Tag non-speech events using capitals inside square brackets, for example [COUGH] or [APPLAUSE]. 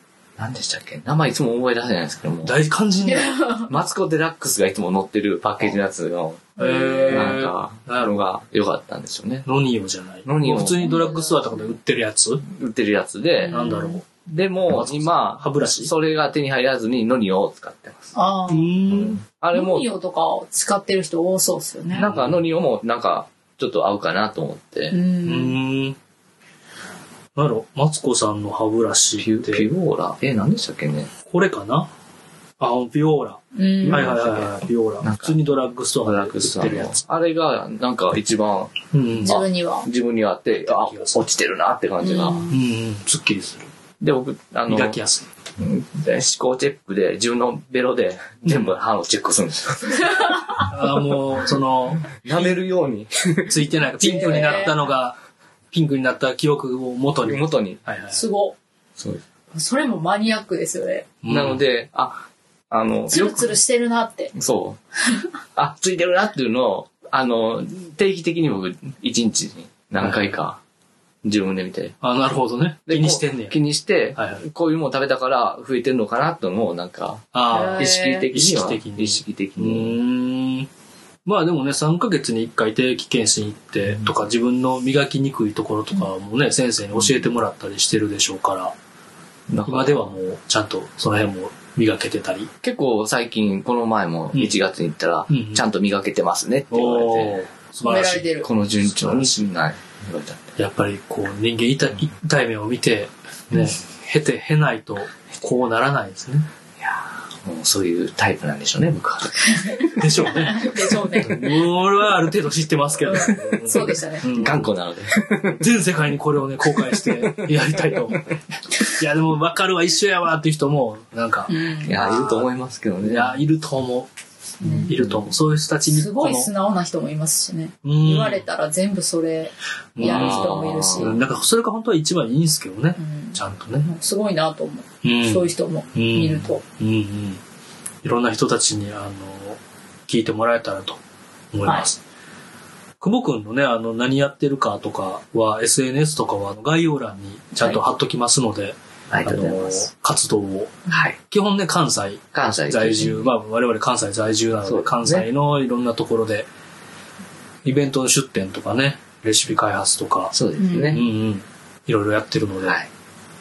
何でしたっけ名前いつも思い出せないんですけども、大肝心だよ。マツコ・デラックスがいつも乗ってるパッケージのやつの、へーなんか、なるのが良かったんですよね。ノニオじゃない。ノニオ普通にドラッグストアとかで売ってるやつ売ってるやつで、なんだろう。でも、今、歯ブラシそれが手に入らずにノニオを使ってます。ああ。ん。あれノもミ、オとかを使ってる人多そうですよね。なんかノニオもなんか、ちょっと合うかなと思ってう、。うんん。なんだろう、マツコさんの歯ブラシピュっピて、ュオーラえ、何でしたっけねこれかなあ、ビオーラ。うん。はいはいはいはい、ビオーラ。なん普か通にドラッグストドアラでッ売グスっトアてるやのつ。。あれが、なんか一番うん。うん自分には。自分に合って、あ、落ちてるなって感じが。うんうん、すっきりする。で、僕、あの、磨きやすい。うんで思考チェックで、自分のベロで全部歯をチェックするんですよ。あーもう、その、舐めるように、ついてない。ピンクになったのが、ピンクになった記憶を元に。 [LAUGHS] 元に。はいはい。すごそうですい。それもマニアックですよね。なので、あ、あの、ツルツルしてるなって。そう。あ、ついてるなっていうのを、あの、定期的に僕、一日に何回か、自分で見て。あ、なるほどね。で気にしてんねこやう。気にして、はいはいこういうもの食べたから増えてるのかなと思う、なんか、あへあー。意識的には。意識的に意識的うにーん。まあでもね、3ヶ月に1回定期検診行ってとか、自分の磨きにくいところとかもね、先生に教えてもらったりしてるでしょうから、なんか今ではもうちゃんとその辺も磨けてたり。結構最近、この前も1月に行ったら、うんうんちゃんと磨けてますねって言われて。おー、素褒晴めららしれい。てる。この順調にしない。やっぱりこう人間痛い痛い目を見て、ね、経て、経ないとこうならないですね。もうそういうタイプなんでしょうね、僕は。でしょうね。 [LAUGHS] でしょうね。俺はある程度知ってますけど。そうでしたね。うん頑固なので。 [LAUGHS] 全世界にこれをね、公開してやりたいと。いや、でも分かるわ、一緒やわっていう人も、なんかう、んい。や、いると思いますけどね。いや、いると思う。いると思う。そういう人たちに、すごいこの素直な人もいますしね。うん言われたら全部それやる人もいるし。ううんうなんか、それが本当は一番いいんですけどね。んちゃんとね。すごいなと思う。う。そういうん人も見ると。うんうん。いろんな人たちに、あの、聞いてもらえたらと思います。久保くんのね、あの、何やってるかとかは、SNS とかはあの概要欄にちゃんと貼っときますので、ありあがとうございのます。、活動を。はい。基本ね、関西関西在住、まあ我々関西在住なのそうで、ですね関西のいろんなところで、イベントの出店とかね、レシピ開発とか、そうですうんね。うん、いろいろやってるので、はい。